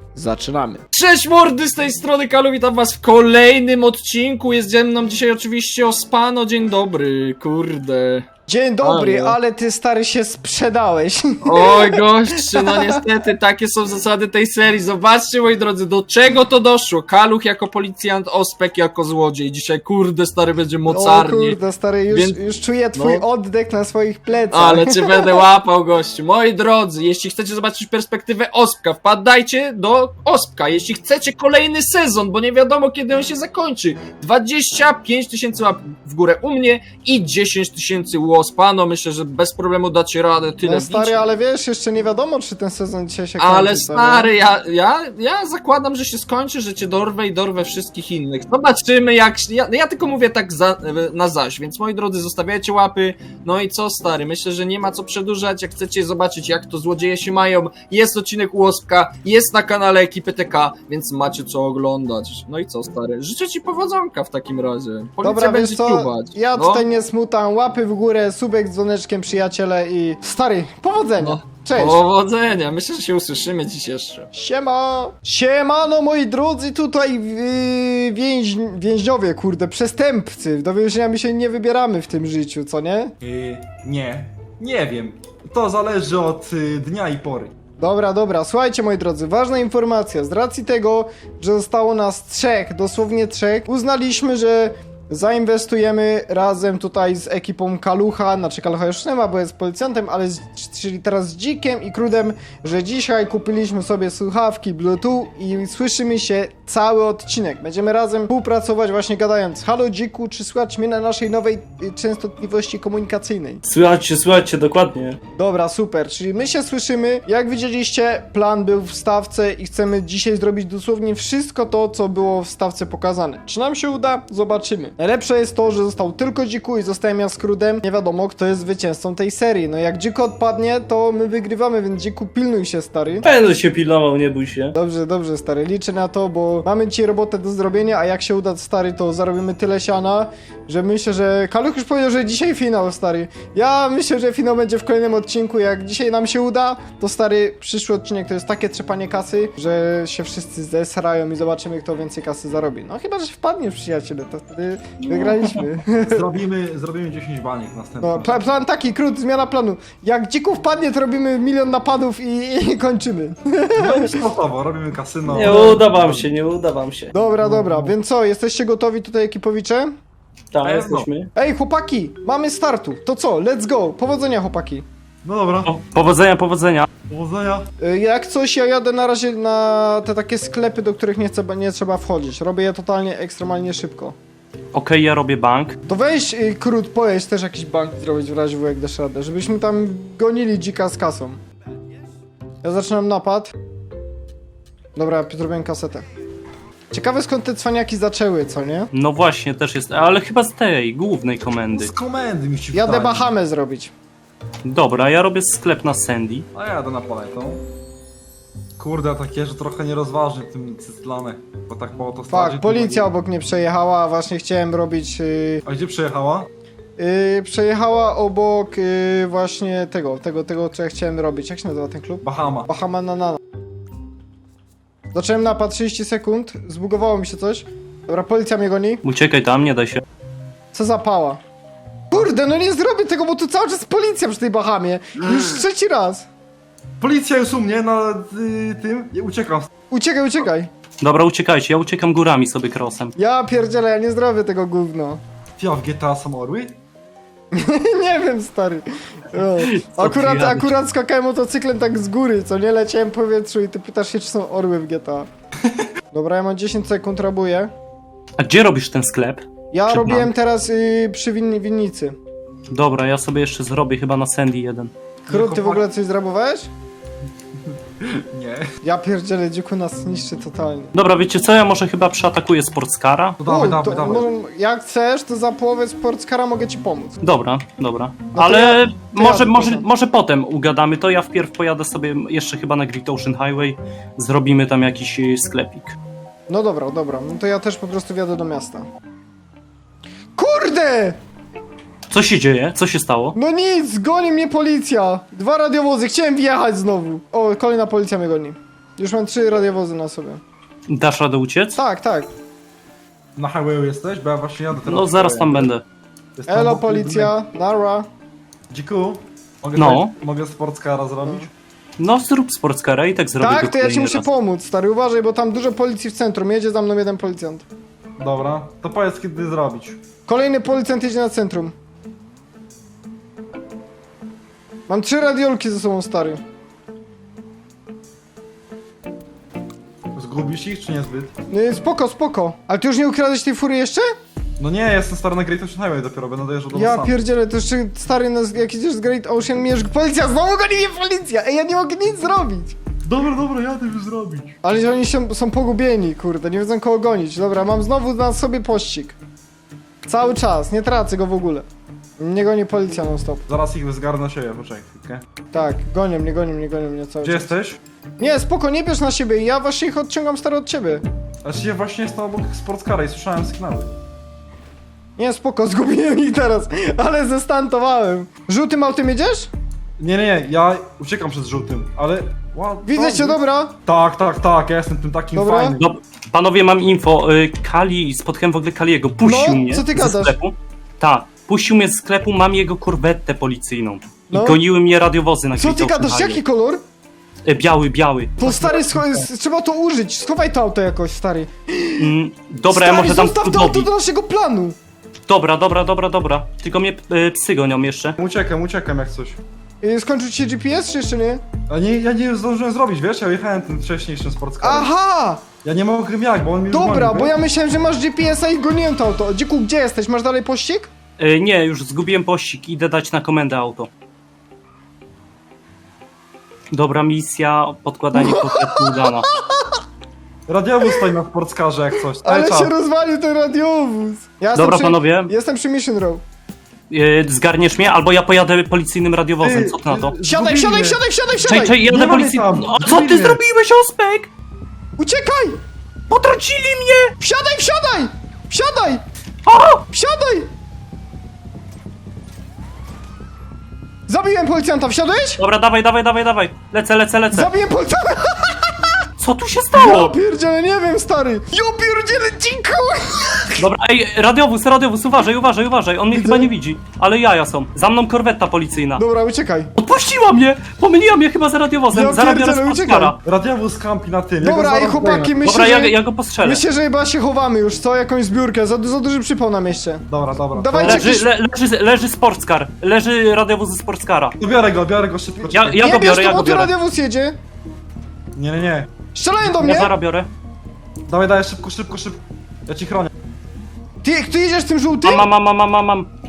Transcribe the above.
Zaczynamy. Cześć mordy z tej strony Kalu, witam was w kolejnym odcinku. Jest ze mną dzisiaj oczywiście Ospano, dzień dobry, kurde. Dzień dobry, Ale- ale ty stary się sprzedałeś. Oj goście, no niestety takie są zasady tej serii. Zobaczcie moi drodzy, do czego to doszło. Kaluch jako policjant, Ospek jako złodziej. Dzisiaj kurde stary będzie O mocarnie. kurde, stary, już, Więc- już czuję twój no. oddech na swoich plecach. Ale cię będę łapał, gościu. Moi drodzy, jeśli chcecie zobaczyć perspektywę Ospka, wpadajcie do Ospka. Jeśli chcecie kolejny sezon, bo nie wiadomo kiedy on się zakończy. 25 tysięcy łap w górę u mnie i 10 tysięcy u Ospano. Myślę, że bez problemu dacie radę tyle No stary, bić. ale wiesz, jeszcze nie wiadomo, czy ten sezon dzisiaj się kończy. Ale co stary, ja, ja, ja zakładam, że się skończy, że cię dorwę i dorwę wszystkich innych. Zobaczymy jak... Ja, ja tylko mówię tak za, na zaś, więc moi drodzy, zostawiajcie łapy. No i co stary, myślę, że nie ma co przedłużać. Jak chcecie zobaczyć jak to złodzieje się mają, jest odcinek Łospka, jest na kanale ekipy TK, więc macie co oglądać. No i co stary, życzę ci powodzonka w takim razie. Policja Dobra, będzie wiesz co, ciubać. ja no. tutaj nie smutam, łapy w górę, subek z dzwoneczkiem, przyjaciele i... Stary, powodzenia! No. Cześć! Powodzenia, myślę, że się usłyszymy dziś jeszcze. Siema! Siemano moi drodzy, tutaj yy, więź, więźniowie, kurde, przestępcy. Do więzienia my się nie wybieramy w tym życiu, co nie? Yy, nie, nie wiem. To zależy od y, dnia i pory. Dobra, dobra, słuchajcie moi drodzy, ważna informacja. Z racji tego, że zostało nas trzech, dosłownie trzech, uznaliśmy, że zainwestujemy razem tutaj z ekipą Kalucha, znaczy Kalucha już nie ma, bo jest policjantem, ale z, czyli teraz z Dzikiem i Krudem, że dzisiaj kupiliśmy sobie słuchawki Bluetooth i słyszymy się cały odcinek. Będziemy razem współpracować właśnie gadając. Halo Dziku, czy słychać mnie na naszej nowej y, częstotliwości komunikacyjnej? Słychać się, słychać się dokładnie. Dobra, super, czyli my się słyszymy. Jak widzieliście, plan był w stawce i chcemy dzisiaj zrobić dosłownie wszystko to, co było w stawce pokazane. Czy nam się uda? Zobaczymy. Najlepsze jest to, że został tylko Dziku i zostałem ja z Krudem. Nie wiadomo, kto jest zwycięzcą tej serii. No jak Dziku odpadnie, to my wygrywamy, więc Dziku pilnuj się, stary. Będę się pilnował, nie bój się. Dobrze, dobrze, stary, liczę na to, bo mamy dzisiaj robotę do zrobienia, a jak się uda, stary, to zarobimy tyle siana, że myślę, że Kaluch już powiedział, że dzisiaj finał, stary. Ja myślę, że finał będzie w kolejnym odcinku, jak dzisiaj nam się uda, to stary, przyszły odcinek to jest takie trzepanie kasy, że się wszyscy zesrają i zobaczymy, kto więcej kasy zarobi. No chyba, że wpadniesz, przyjaciele, to wtedy wygraliśmy. Zrobimy, zrobimy 10 baniek następnie. No, pla- plan taki, krót, zmiana planu. Jak dziku wpadnie, to robimy milion napadów i, i kończymy. No gotowo, robimy kasyno. Nie uda wam się, nie uda wam się. Dobra, dobra, więc co, jesteście gotowi tutaj ekipowicze? Tam Pewno. jesteśmy. Ej, chłopaki, mamy startu. To co, let's go. Powodzenia, chłopaki. No dobra, O, powodzenia, powodzenia. powodzenia. Y, Jak coś, ja jadę na razie na te takie sklepy, do których nie, trzeba- nie trzeba wchodzić. Robię je totalnie, ekstremalnie szybko. Okej, ja robię bank. To weź, y, Krót, pojedź też jakiś bank zrobić w razie, jak dasz radę, żebyśmy tam gonili dzika z kasą. Ja zaczynam napad. Dobra, zrobiłem kasetę. Ciekawe skąd te cwaniaki zaczęły, co nie? No właśnie, też jest, ale chyba z tej głównej komendy. Z komendy mi się Jadę. Bahamę zrobić. Dobra, ja robię sklep na Sandy. A ja jadę na paletą. Kurde, takie, że trochę nierozważnie w tym cyclane. Bo tak po autostradzie... Fak, policja obok mnie przejechała, a właśnie chciałem robić... Yy, A gdzie przejechała? Yy, przejechała obok yy, właśnie tego, tego, tego, co ja chciałem robić. Jak się nazywa ten klub? Bahama. Bahama Nanana. Zacząłem napad 30 sekund, zbugowało mi się coś. Dobra, policja mnie goni. Uciekaj tam, nie daj się. Co za pała. Kurde, no nie zrobię tego, bo tu cały czas policja przy tej Bahamie. Już trzeci raz. Policja jest u mnie na y, tym. Ja uciekam. Uciekaj, uciekaj. Dobra, uciekajcie, ja uciekam górami sobie krosem. Ja pierdzielę, ja nie zrobię tego gówno. Ty, a w GTA są orły? nie wiem, stary. O, akurat, pijany. akurat skakałem motocyklem tak z góry, co nie leciałem w powietrzu i ty pytasz się, czy są orły w GTA. Dobra, ja mam 10 sekund, rabuję. A gdzie robisz ten sklep? Ja Przed robiłem nami. teraz y, przy winni, winnicy. Dobra, ja sobie jeszcze zrobię chyba na Sandy jeden. Krut, ty w ogóle coś zrabowałeś? Ja pierdzielę, dziku nas niszczy totalnie. Dobra, wiecie co, ja może chyba przeatakuję sportskara? To dawaj, dawaj, to dawaj. może- jak chcesz, to za połowę sportskara mogę ci pomóc. Dobra, dobra. No to Ale ja- to może, ja może, potem. może potem ugadamy to. Ja wpierw pojadę sobie jeszcze chyba na Great Ocean Highway. Zrobimy tam jakiś y, sklepik. No dobra, dobra, no to ja też po prostu wjadę do miasta. Kurde! Co się dzieje? Co się stało? No nic, goni mnie policja. Dwa radiowozy, chciałem wjechać znowu. O, kolejna policja mnie goni. Już mam trzy radiowozy na sobie. Dasz radę uciec? Tak, tak. Na highwayu jesteś? Bo ja właśnie jadę teraz. No zaraz tam będę. Jest tam Elo obok policja, nara. Dziku, mogę, No. no. mogę sportskara zrobić? No zrób sportskara i tak zrobię Tak, to ja ci kolejny muszę raz. pomóc, stary, uważaj, bo tam dużo policji w centrum. Jedzie za mną jeden policjant. Dobra, to powiedz kiedy zrobić. Kolejny policjant jedzie na centrum. Mam trzy radiolki ze sobą, stary. Zgubisz ich czy niezbyt? No i spoko, spoko. Ale ty już nie ukradłeś tej fury jeszcze? No nie, jestem stary na Great Ocean Highway dopiero, będę dojeżdżał do Ja sam. pierdzielę, to jeszcze stary, no, jak idziesz z Great Ocean, mierz policja, znowu goni mnie policja! Ej, ja nie mogę nic zrobić! Dobra, dobra, jadę już zrobić. Ale oni się, są pogubieni, kurde, nie wiedzą kogo gonić. Dobra, mam znowu na sobie pościg. Cały czas, nie tracę go w ogóle. Nie goni policja non stop. Zaraz ich zgarnę na siebie, poczekaj chwilkę. Tak, gonią mnie, gonią mnie, gonią mnie cały Gdzie czas. jesteś? Nie, spoko, nie bierz na siebie, ja właśnie ich odciągam stary od ciebie. Znaczy ja właśnie jestem obok sportskara i słyszałem sygnały. Nie, spoko, zgubiłem ich teraz, ale zestantowałem. Żółtym autem jedziesz? Nie, nie, nie, ja uciekam przed żółtym, ale... What? Widzę cię, dobra. Tak, tak, tak, ja jestem tym takim Dobra. fajnym. No, panowie, mam info. Y, Kali, spotkałem w ogóle Kaliego. Puścił No, mnie co ty ze gadasz? sklepu. Tak, puścił mnie z sklepu, mam jego korwetę policyjną. I No. goniły mnie radiowozy na Co ty Ocean gadasz, jaki kolor? Y, Biały, biały. To stary, scho- s- trzeba to użyć, schowaj to auto jakoś, stary. Mm, dobra, stary, ja może dam zostaw to auto do naszego planu. Dobra, dobra, dobra, dobra. Tylko mnie y, psy gonią jeszcze. Uciekam, uciekam jak coś. Y, Skończył ci się GPS, czy jeszcze nie? A nie, ja nie zdążyłem zrobić, wiesz, ja jechałem tym wcześniejszym sportskarem. Aha! Ja nie mogłem jak, bo on mi Dobra, gonił, bo ja myślałem, że masz GPS-a i goniłem to auto. Dziku, gdzie jesteś? Masz dalej pościg? Y, nie, już zgubiłem pościg, idę dać na komendę auto. Dobra misja, podkładanie korwetu udana. Radiowóz stoi na sportskarze jak coś. Ale Ale się czas. rozwalił ten radiowóz. Ja jestem Dobra, przy, panowie. Jestem przy Mission Row. Y, zgarniesz mnie, albo ja pojadę policyjnym radiowozem, Ty, co ty na to? Siadaj, siadaj, siadaj, siadaj, Czej, siadaj! czej, jadę Nie policyjnym... tam, No, co ty zrobiłeś, Ospek? Uciekaj! Potrącili mnie! Wsiadaj, wsiadaj! Wsiadaj! O! Wsiadaj! Zabiłem policjanta, wsiadłeś? Dobra, dawaj, dawaj, dawaj, dawaj. Lecę, lecę, lecę. Zabiłem policjanta! Co tu się Ja stało? pierdzielę, nie wiem, stary! Ja pierdzielę, dziękuję! Dobra, ej, radiowóz, radiowóz, uważaj, uważaj, uważaj. On mnie Widzę. chyba nie widzi. Ale jaja są. Za mną korwetta policyjna. Dobra, uciekaj. Odpuściła mnie! Pomyliła mnie chyba z radiowozem. Ja Zaraz biorę pierdzielę, sportskara. Radiowóz kampi na tym. ja go Dobra, zaraz ej chłopaki, zdejmę. myślę, Dobra, ja, że... ja go postrzelę. Myślę, że chyba się chowamy już, co? Jakąś zbiórkę, za, za duży przypał na mieście. Dobra, dobra. Dawajcie Leży, le, leży, leży sportskar. Leży radiowóz ze sportskara. To biorę go, biorę go szybko. Ja, czekaj. ja go biorę, to, ja bo go tu biorę. radiowóz jedzie. Nie, nie, nie. Strzelają do Ja mnie! zaraz biorę. Dawaj, dawaj, szybko, szybko, szybko. Ja ci chronię. Ty, ty jedziesz tym żółtym? Mam, mam, mam, mam, mam, mam.